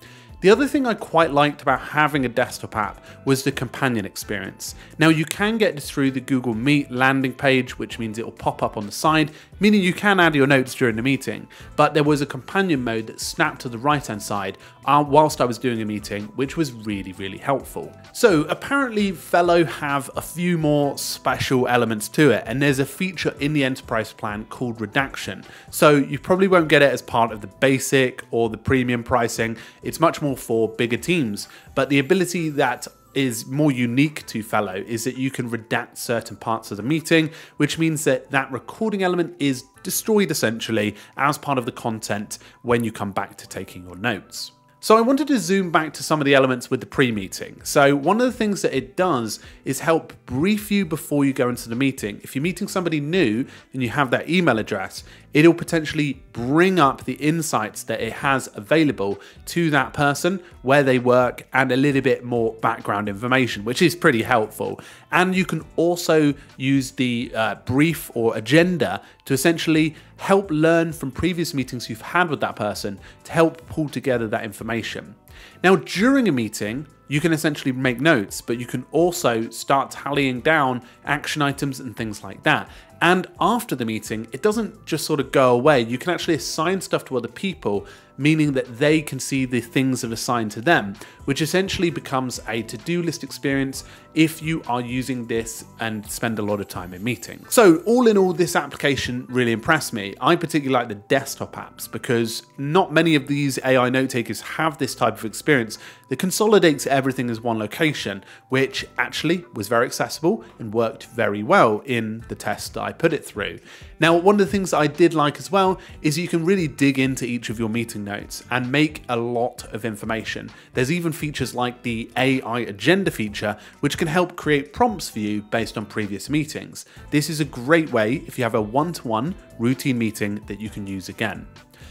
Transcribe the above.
The other thing I quite liked about having a desktop app was the companion experience. Now you can get this through the Google Meet landing page, which means it will pop up on the side, meaning you can add your notes during the meeting, but there was a companion mode that snapped to the right hand side uh, whilst I was doing a meeting, which was really, really helpful. So apparently Fellow have a few more special elements to it, and there's a feature in the enterprise plan called redaction. So you probably won't get it as part of the basic or the premium pricing. It's much more for bigger teams, but the ability that is more unique to Fellow is that you can redact certain parts of the meeting, which means that that recording element is destroyed essentially as part of the content when you come back to taking your notes. So I wanted to zoom back to some of the elements with the pre-meeting. So one of the things that it does is help brief you before you go into the meeting. If you're meeting somebody new and you have their email address, it'll potentially bring up the insights that it has available to that person, where they work, and a little bit more background information, which is pretty helpful. And you can also use the uh, brief or agenda to essentially help learn from previous meetings you've had with that person to help pull together that information. Now, during a meeting, you can essentially make notes, but you can also start tallying down action items and things like that. And after the meeting, it doesn't just sort of go away. You can actually assign stuff to other people, meaning that they can see the things that are assigned to them, which essentially becomes a to do list experience if you are using this and spend a lot of time in meetings. So, all in all, this application really impressed me. I particularly like the desktop apps because not many of these AI note takers have this type of experience that consolidates everything as one location, which actually was very accessible and worked very well in the test I put it through. Now, one of the things I did like as well is you can really dig into each of your meeting notes and make a lot of information. There's even features like the AI agenda feature, which can help create prompts for you based on previous meetings. This is a great way if you have a one-to-one -one routine meeting that you can use again.